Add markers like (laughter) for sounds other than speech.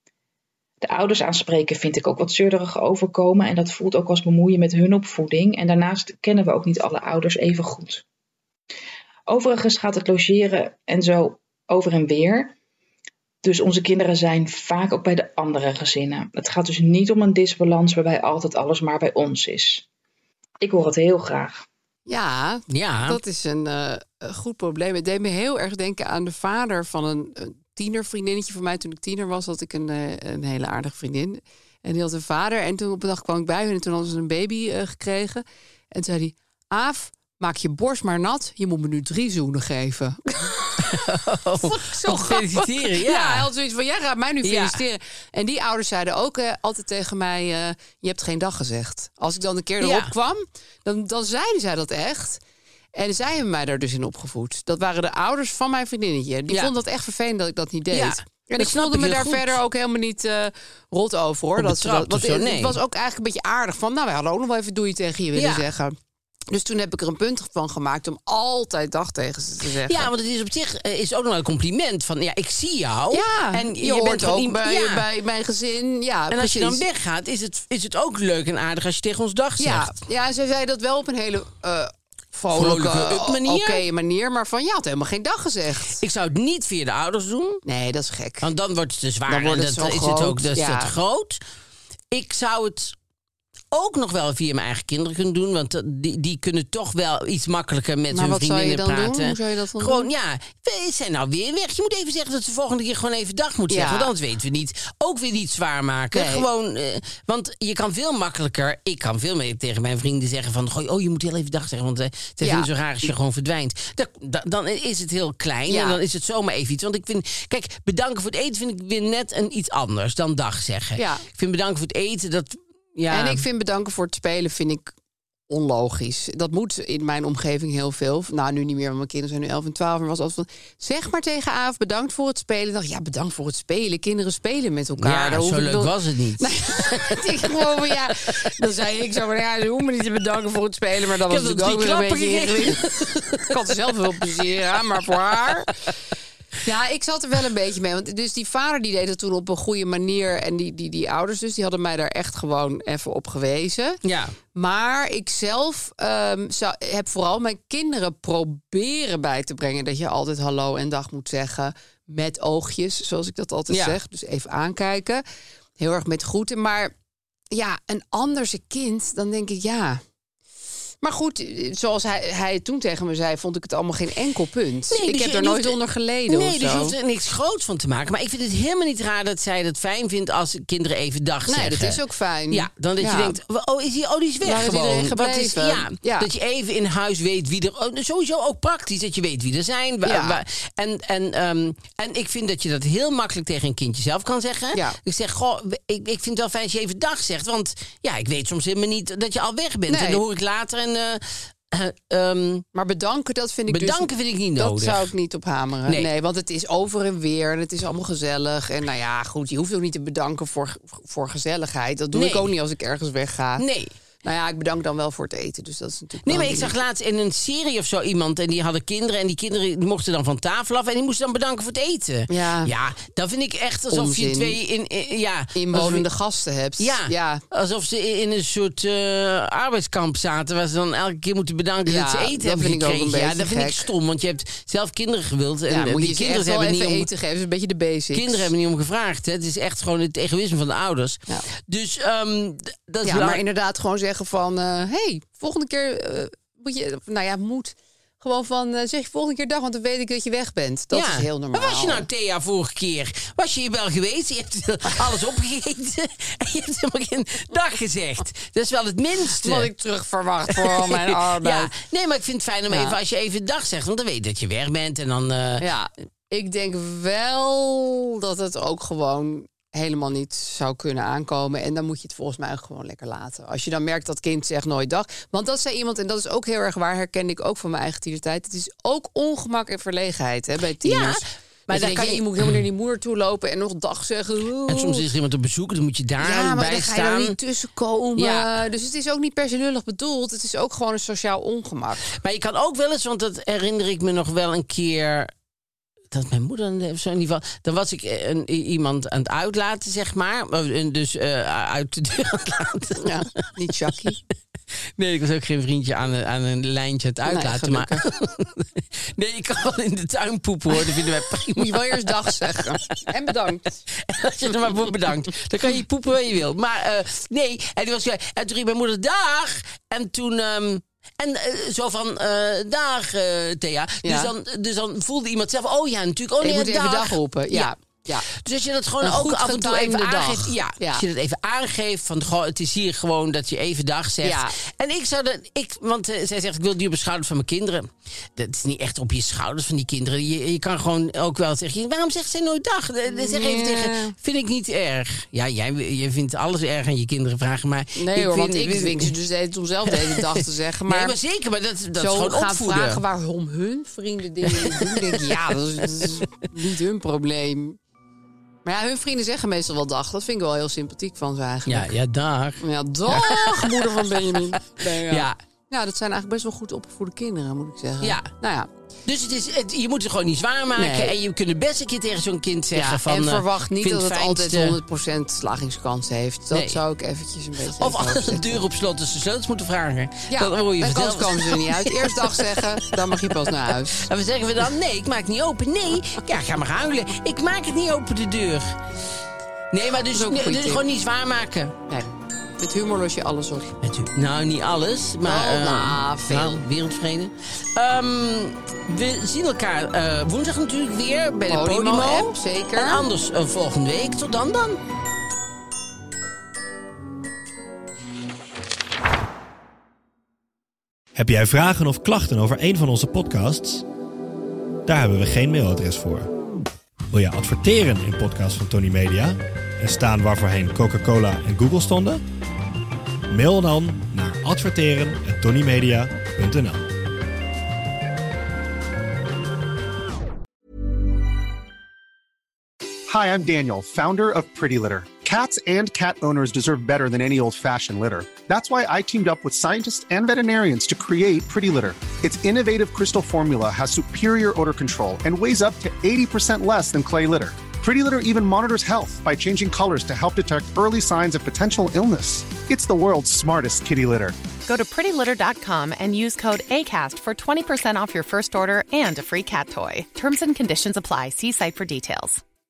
De ouders aanspreken vind ik ook wat zeurderig overkomen en dat voelt ook als bemoeien met hun opvoeding. En daarnaast kennen we ook niet alle ouders even goed. Overigens gaat het logeren en zo over en weer. Dus onze kinderen zijn vaak ook bij de andere gezinnen. Het gaat dus niet om een disbalans waarbij altijd alles maar bij ons is. Ik hoor het heel graag. Ja, Ja. dat is een eh, een goed probleem. Het deed me heel erg denken aan de vader van een, een tienervriendinnetje van mij. Toen ik tiener was, had ik een, eh, een hele aardige vriendin. En die had een vader. En toen op een dag kwam ik bij hun en toen hadden ze een baby eh, gekregen. En toen zei hij, Aaf, maak je borst maar nat. Je moet me nu drie (laughs) zoenen geven. Vond ik zo om te grappig. feliciteren, ja. hij had zoiets van, jij gaat mij nu Ja. feliciteren. En die ouders zeiden ook eh, altijd tegen mij, eh, je hebt geen dag gezegd. Als ik dan een keer Ja. erop kwam, dan, dan zeiden zij dat echt. En zij hebben mij daar dus in opgevoed. Dat waren de ouders van mijn vriendinnetje. Die Ja. vonden dat echt vervelend dat ik dat niet deed. Ja, En dat ik snap voelde ik me heel daar goed. verder ook helemaal niet eh, rot over hoor. Op Dat ze betrapt dat, want of zo, het- nee. Het was ook eigenlijk een beetje aardig van. Nou, wij hadden ook nog wel even doei tegen je willen Ja. zeggen. Dus toen heb ik er een punt van gemaakt om altijd dag tegen ze te zeggen. Ja, want het is op zich eh, is ook nog een compliment van ja, ik zie jou. Ja, en je, hoort van ook iemand- bij, ja. bij mijn gezin. Ja, En als je dan precies. weggaat, is het, is het ook leuk en aardig als je tegen ons dag zegt. Ja, ja, ze zei dat wel op een hele eh vrolijke, Vrolijke eh, manier. oké manier. Maar van, je had helemaal geen dag gezegd. Ik zou het niet via de ouders doen, Nee, dat is gek. want dan wordt het te zwaar. Dan wordt en het dat, zo is groot, het ook dat, is ja. dat groot. Ik zou het ook nog wel via mijn eigen kinderen kunnen doen, want dat- die, die kunnen toch wel iets makkelijker met Maar hun wat zou je vriendinnen dan doen? praten. Hoe zou je dat dan Gewoon, doen? ja, we zijn nou weer weg. Je moet even zeggen dat ze volgende keer gewoon even dag moet Ja. zeggen, want anders weten we niet. Ook weer niet zwaar maken. Nee. Gewoon, eh, want je kan veel makkelijker, ik kan veel meer tegen mijn vrienden zeggen van, goh, oh, je moet heel even dag zeggen, want eh, het is Ja. niet zo raar als je gewoon verdwijnt. Da- da- dan is het heel klein Ja. en dan is het zomaar even iets. Want ik vind, kijk, bedanken voor het eten vind ik weer net een iets anders dan dag zeggen. Ja. Ik vind bedanken voor het eten, dat, ja. En ik vind bedanken voor het spelen vind ik onlogisch. Dat moet in mijn omgeving heel veel. Nou, nu niet meer, want mijn kinderen zijn nu 11 en 12. Maar was altijd van, zeg maar tegen Aaf, bedankt voor het spelen. Ik dacht, ja, bedankt voor het spelen. Kinderen spelen met elkaar. ja, Daar hoef zo ik leuk nog- was het niet. Nou (laughs) ja, ik gewoon van, ja, dan zei ik zo van ja, ze hoeven me niet te bedanken voor het spelen, maar dat Ik was heb natuurlijk ook nog weer een drie beetje klappen ingewikkeld. (laughs) Ik had er zelf wel plezier aan, maar voor haar. Ja, ik zat er wel een beetje mee. Want dus die vader die deed het toen op een goede manier. En die, die, die ouders dus, die hadden mij daar echt gewoon even op gewezen. Ja. Maar ik zelf ehm, zou, heb vooral mijn kinderen proberen bij te brengen dat je altijd hallo en dag moet zeggen. Met oogjes, zoals ik dat altijd Ja. zeg. Dus even aankijken. Heel erg met groeten. Maar ja, een anderse kind, dan denk ik ja. Maar goed, eh, zoals hij, hij het toen tegen me zei, vond ik het allemaal geen enkel punt. Nee, ik dus heb je- er je nooit hoeft- onder geleden. Nee, of dus je zo. hoeft er niks groots van te maken. Maar ik vind het helemaal niet raar dat zij dat fijn vindt als kinderen even dag Nee, zeggen. dat is ook fijn. Ja, dan dat Ja. je denkt, oh, is die, oh, die is weg Waar is gewoon. iedereen Wat is, gebleven? ja, Ja. Dat je even in huis weet wie er... oh, Sowieso ook praktisch, dat je weet wie er zijn. wa- Ja. wa- en, en, ehm, en ik vind dat je dat heel makkelijk tegen een kindje zelf kan zeggen. Ja. Ik zeg, goh, ik, ik vind het wel fijn als je even dag zegt. Want ja, ik weet soms helemaal niet dat je al weg bent. Nee. En dan hoor ik later en... eh, eh, ehm, Maar bedanken, dat vind ik dus- Bedanken vind ik niet dat nodig. zou ik niet op hameren. Nee. Nee. want het is over en weer en het is allemaal gezellig. En nou ja, goed, je hoeft ook niet te bedanken voor, voor gezelligheid. Dat doe Nee. ik ook niet als ik ergens wegga. nee. Nou ja, ik bedank dan wel voor het eten, dus dat is natuurlijk... Nee, wel maar ik een zag ding. laatst in een serie of zo iemand... en die hadden kinderen en die kinderen die mochten dan van tafel af... en die moesten dan bedanken voor het eten. Ja. ja dat vind ik echt alsof Onzin. je twee... In, in- ja, Inwonende gasten hebt. alsof- ja, ja. alsof ze in in een soort eh, arbeidskamp zaten... waar ze dan elke keer moeten bedanken Ja, dat ze eten dat hebben vind ik ook een gekregen. ja, beetje dat vind ik gek. stom, want je hebt zelf kinderen gewild... en Ja, eh, moet je die ze echt kinderen wel hebben even niet om- eten geven. Dat is een beetje de basics. Kinderen hebben niet om gevraagd. Hè. Het is echt gewoon het egoïsme van de ouders. Ja. Dus ehm, d- dat is Ja, maar belang- inderdaad gewoon zeggen zeggen van... eh hey, volgende keer eh, moet je... Nou ja, moet. Gewoon van, eh, zeg je volgende keer dag, want dan weet ik dat je weg bent. Dat Ja. is heel normaal. Maar was je nou Thea vorige keer? Was je hier wel (laughs) geweest? Je hebt alles opgegeten (laughs) en je hebt helemaal geen dag gezegd. Dat is wel het minste. Wat ik terug verwacht voor al (laughs) mijn ja, arbeid. nee, maar ik vind het fijn om Ja. even als je even dag zegt, want dan weet je dat je weg bent en dan. eh, Ja. ik denk wel dat het ook gewoon helemaal niet zou kunnen aankomen. En dan moet je het volgens mij ook gewoon lekker laten. Als je dan merkt dat kind zegt nooit dag. Want dat zei iemand, en dat is ook heel erg waar, herkende ik ook van mijn eigen tienertijd. Het is ook ongemak en verlegenheid hè, bij tieners. Ja, maar dan maar dan kan kan Dus je, je- je moet helemaal naar die moeder toe lopen en nog dag zeggen. En soms is er iemand op bezoek, dan moet je daar ja, maar bij dan ga je staan. er niet tussenkomen. Ja. Dus het is ook niet per se lullig bedoeld. Het is ook gewoon een sociaal ongemak. Maar je kan ook wel eens, want dat herinner ik me nog wel een keer. Dat mijn moeder, of zo in ieder geval. Dan was ik eh, een, i- iemand aan het uitlaten, zeg maar. Eh, en Dus eh, uit de deur (laughs) aan het laten. Ja, niet Chucky. Nee, ik was ook geen vriendje aan een, aan een lijntje aan het Nee, uitlaten. maar... (laughs) nee, ik kan wel in de tuin poepen hoor. Dat vinden wij prima. (laughs) Moet je wel eerst dag zeggen. En bedankt. (laughs) Als je er maar voor bedankt. Dan kan je poepen waar je wil. Maar eh, nee, en toen, was, ik- en toen riep mijn moeder dag. En toen... ehm, en eh, zo van, eh dag eh, Thea. Dus, Ja. dan, dus dan voelde iemand zelf, oh ja, natuurlijk. Oh nee, je moet dag. even dag roepen. Ja. ja. Dus als je dat gewoon Een ook goed af en toe even getimede dag. aangeeft. Ja, Ja. Als je dat even aangeeft, van goh, het is hier gewoon dat je even dag zegt. Ja. En ik zou dat, ik, want eh, zij zegt, ik wil die op de schouders van mijn kinderen. Dat is niet echt op je schouders van die kinderen. Je, je kan gewoon ook wel zeggen, waarom zegt zij nooit dag? Eh, eh, Zeg even tegen, vind ik niet erg. Ja, jij, jij vindt alles erg aan je kinderen vragen, maar... Nee hoor, vind- want ik dwing ze dus de hele- om zelf de hele dag te zeggen. Nee, Maar, maar, zeker, maar dat, dat is zo gewoon gaan opvoeden. vragen waarom hun vrienden dingen niet doen. denk ik, ja, dat is, dat is niet hun probleem. Maar ja, hun vrienden zeggen meestal wel dag. Dat vind ik wel heel sympathiek van ze Ja, eigenlijk. ja, dag. Ja, dag, moeder van Benjamin. Ja. ja. Ja, dat zijn eigenlijk best wel goed opgevoede kinderen, moet ik zeggen. Ja. Nou ja, Dus het is, het- je moet het gewoon niet zwaar maken. Nee. En je kunt het best een keer tegen zo'n kind zeggen ja van... en eh, verwacht niet vind dat het fijnste- altijd 100% slagingskans heeft. Dat Nee. zou ik eventjes een beetje... Of achter de boven deur op slot als ze sleutels moeten vragen. Ja, dat hoor je bij vanzelf. kans komen ze er niet uit. Eerst dag zeggen, dan mag je pas naar huis. (laughs) En we zeggen we dan, nee, ik maak het niet open. Nee, ja, ga maar huilen. Ik maak het niet open, de deur. Nee, maar dus, Dat is ook een nee, goeie dus tip. gewoon niet zwaar maken. Nee, met humor los je alles op. Met u. Nou, niet alles, maar... Nou, eh, nou, veel. nou, wereldvrede. Ehm, we zien elkaar eh, woensdag natuurlijk weer bij de Podimo. Podimo app, zeker. En anders eh, volgende week. Tot dan dan. Heb jij vragen of klachten over een van onze podcasts? Daar hebben we geen mailadres voor. Wil jij adverteren in podcasts van Tony Media en staan waarvoorheen Coca-Cola en Google stonden? Mail dan naar adverteren@tonymedia.nl. Hi, I'm Daniel, founder of Pretty Litter. Cats and cat owners deserve better than any old fashioned litter. That's why I teamed up with scientists and veterinarians to create Pretty Litter. Its innovative crystal formula has superior odor control and weighs up to 80% less than clay litter. Pretty Litter even monitors health by changing colors to help detect early signs of potential illness. It's the world's smartest kitty litter. Go to prettylitter.com and use code ACAST for 20% off your first order and a free cat toy. Terms and conditions apply. See site for details.